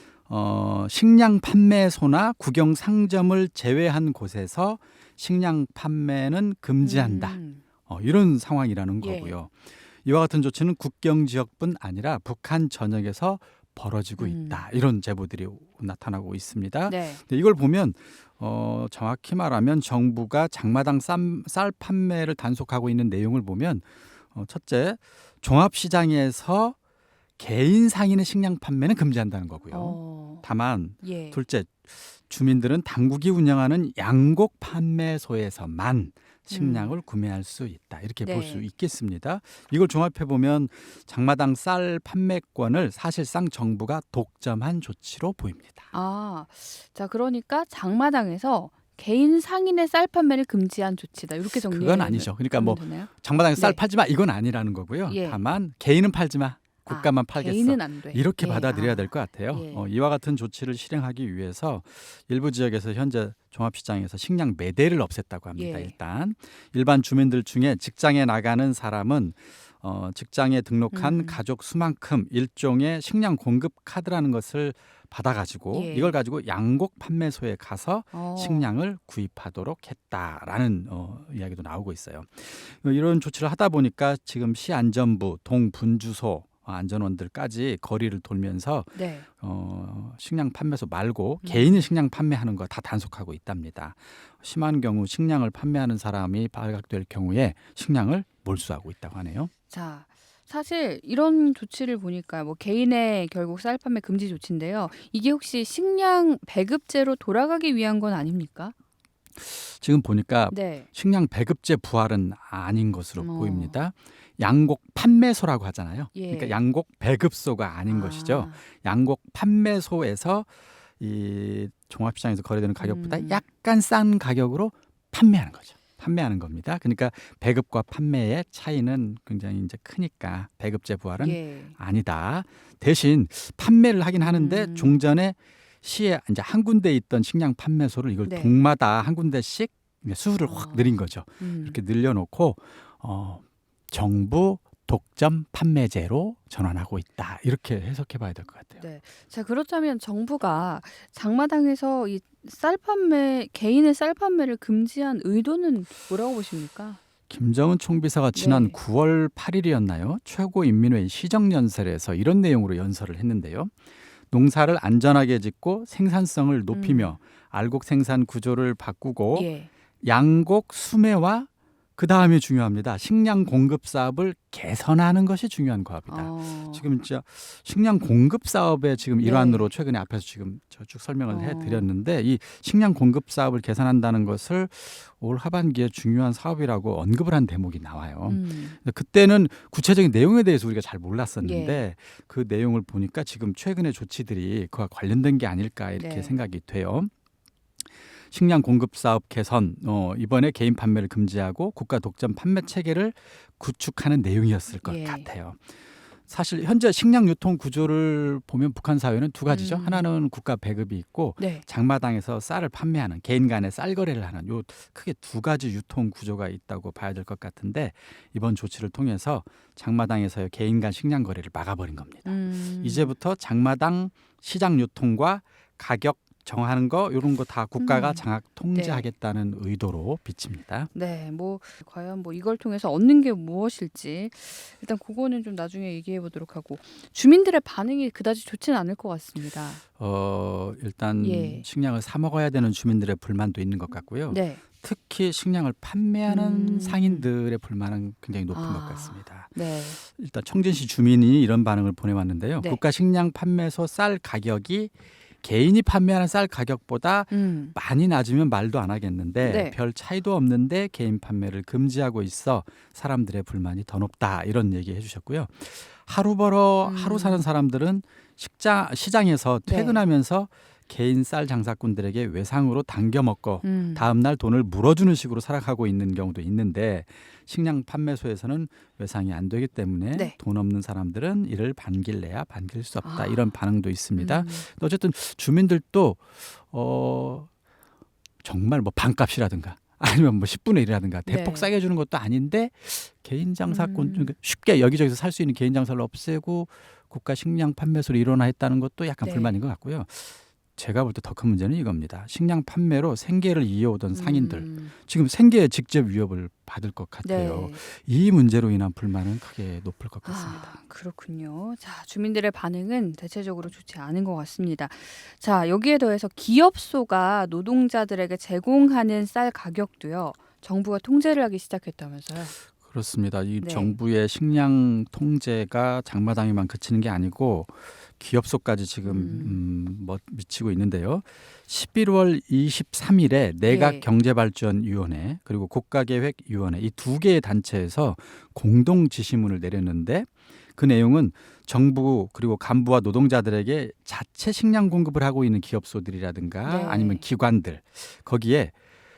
어, 식량 판매소나 국영 상점을 제외한 곳에서 식량 판매는 금지한다. 음. 어, 이런 상황이라는 예. 거고요. 이와 같은 조치는 국경 지역뿐 아니라 북한 전역에서 벌어지고 음. 있다. 이런 제보들이 나타나고 있습니다. 네. 이걸 보면 어, 정확히 말하면 정부가 장마당 쌈, 쌀 판매를 단속하고 있는 내용을 보면 어, 첫째 종합시장에서 개인 상인의 식량 판매는 금지한다는 거고요. 어. 다만 예. 둘째 주민들은 당국이 운영하는 양곡 판매소에서만 식량을 구매할 수 있다 이렇게 음. 네. 볼수 있겠습니다. 이걸 종합해 보면 장마당 쌀 판매권을 사실상 정부가 독점한 조치로 보입니다. 아, 자 그러니까 장마당에서 개인 상인의 쌀 판매를 금지한 조치다. 이렇게 정리. 그건 아니죠. 그러니까 뭐 되나요? 장마당에 쌀 네. 팔지 마 이건 아니라는 거고요. 예. 다만 개인은 팔지 마 국가만 아, 팔겠어. 개인은 안 돼. 이렇게 예. 받아들여야 아. 될것 같아요. 예. 어, 이와 같은 조치를 실행하기 위해서 일부 지역에서 현재 종합시장에서 식량 매대를 없앴다고 합니다. 예. 일단 일반 주민들 중에 직장에 나가는 사람은 어, 직장에 등록한 음. 가족 수만큼 일종의 식량 공급 카드라는 것을 받아가지고 예. 이걸 가지고 양곡 판매소에 가서 어. 식량을 구입하도록 했다라는 어, 이야기도 나오고 있어요. 어, 이런 조치를 하다 보니까 지금 시안전부, 동분주소 어, 안전원들까지 거리를 돌면서 네. 어, 식량 판매소 말고 음. 개인이 식량 판매하는 거 다 단속하고 있답니다. 심한 경우 식량을 판매하는 사람이 발각될 경우에 식량을 몰수하고 있다고 하네요. 자. 사실 이런 조치를 보니까 뭐 개인의 결국 쌀 판매 금지 조치인데요. 이게 혹시 식량 배급제로 돌아가기 위한 건 아닙니까? 지금 보니까 네. 식량 배급제 부활은 아닌 것으로 어. 보입니다. 양곡 판매소라고 하잖아요. 예. 그러니까 양곡 배급소가 아닌 것이죠. 양곡 판매소에서 이 종합시장에서 거래되는 가격보다 음. 약간 싼 가격으로 판매하는 거죠. 판매하는 겁니다. 그러니까 배급과 판매의 차이는 굉장히 이제 크니까 배급제 부활은 예. 아니다. 대신 판매를 하긴 하는데 음. 종전에 시에 이제 한 군데 있던 식량 판매소를 이걸 네. 동마다 한 군데씩 수를 어. 확 늘린 거죠. 음. 이렇게 늘려놓고 어, 정부 독점 판매제로 전환하고 있다. 이렇게 해석해 봐야 될 것 같아요. 네. 자 그렇다면 정부가 장마당에서 이 쌀 판매 개인의 쌀 판매를 금지한 의도는 뭐라고 보십니까? 김정은 총비서가 지난 네. 9월 8일이었나요? 최고인민회의 시정연설에서 이런 내용으로 연설을 했는데요. 농사를 안전하게 짓고 생산성을 높이며 알곡 생산 구조를 바꾸고 음. 예. 양곡 수매와 그 다음이 중요합니다. 식량 공급 사업을 개선하는 것이 중요한 거합니다. 어. 지금 진짜 식량 공급 사업의 지금 네. 일환으로 최근에 앞에서 지금 저쭉 설명을 어. 해드렸는데 이 식량 공급 사업을 개선한다는 것을 올 하반기에 중요한 사업이라고 언급을 한 대목이 나와요. 음. 그때는 구체적인 내용에 대해서 우리가 잘 몰랐었는데 예. 그 내용을 보니까 지금 최근의 조치들이 그와 관련된 게 아닐까 이렇게 네. 생각이 돼요. 식량 공급 사업 개선 어, 이번에 개인 판매를 금지하고 국가 독점 판매 체계를 구축하는 내용이었을 것 예. 같아요. 사실 현재 식량 유통 구조를 보면 북한 사회는 두 가지죠. 음. 하나는 국가 배급이 있고 네. 장마당에서 쌀을 판매하는 개인 간의 쌀 거래를 하는 요 크게 두 가지 유통 구조가 있다고 봐야 될 것 같은데 이번 조치를 통해서 장마당에서의 개인 간 식량 거래를 막아버린 겁니다. 음. 이제부터 장마당 시장 유통과 가격 정하는 거 이런 거 다 국가가 음. 장악 통제하겠다는 의도로 비칩니다. 네, 뭐 과연 뭐 이걸 통해서 얻는 게 무엇일지 일단 그거는 좀 나중에 얘기해 보도록 하고 주민들의 반응이 그다지 좋지는 않을 것 같습니다. 어 일단 예. 식량을 사 먹어야 되는 주민들의 불만도 있는 것 같고요. 네, 특히 식량을 판매하는 음. 상인들의 불만은 굉장히 높은 아. 것 같습니다. 네, 일단 청진시 주민이 이런 반응을 보내왔는데요. 네. 국가 식량 판매소 쌀 가격이 개인이 판매하는 쌀 가격보다 음, 많이 낮으면 말도 안 하겠는데 네. 별 차이도 없는데 개인 판매를 금지하고 있어 사람들의 불만이 더 높다 이런 얘기 해주셨고요. 하루 벌어 음. 하루 사는 사람들은 식장 시장에서 네. 퇴근하면서 개인 쌀 장사꾼들에게 외상으로 당겨 먹고 음. 다음 날 돈을 물어주는 식으로 살아가고 있는 경우도 있는데 식량 판매소에서는 외상이 안 되기 때문에 네. 돈 없는 사람들은 이를 반길래야 반길 수 없다 아. 이런 반응도 있습니다. 음, 어쨌든 주민들도 어 정말 뭐 반값이라든가 아니면 뭐 10분의 1이라든가 대폭 네. 싸게 주는 것도 아닌데 개인 장사꾼 음. 그러니까 쉽게 여기저기서 살 수 있는 개인 장사를 없애고 국가 식량 판매소를 일원화했다는 것도 약간 네. 불만인 것 같고요. 제가 볼 때 더 큰 문제는 이겁니다. 식량 판매로 생계를 이어오던 상인들 음, 지금 생계에 직접 위협을 받을 것 같아요. 네. 이 문제로 인한 불만은 크게 높을 것 같습니다. 아, 그렇군요. 자, 주민들의 반응은 대체적으로 좋지 않은 것 같습니다. 자, 여기에 더해서 기업소가 노동자들에게 제공하는 쌀 가격도요. 정부가 통제를 하기 시작했다면서요. 그렇습니다. 이 네. 정부의 식량 통제가 장마당에만 그치는 게 아니고 기업소까지 지금 음. 음. 뭐 미치고 있는데요. 11월 23일에 내각 예. 경제발전위원회 그리고 국가계획위원회 이 두 개의 단체에서 공동 지시문을 내렸는데 그 내용은 정부 그리고 간부와 노동자들에게 자체 식량 공급을 하고 있는 기업소들이라든가 네. 아니면 기관들 거기에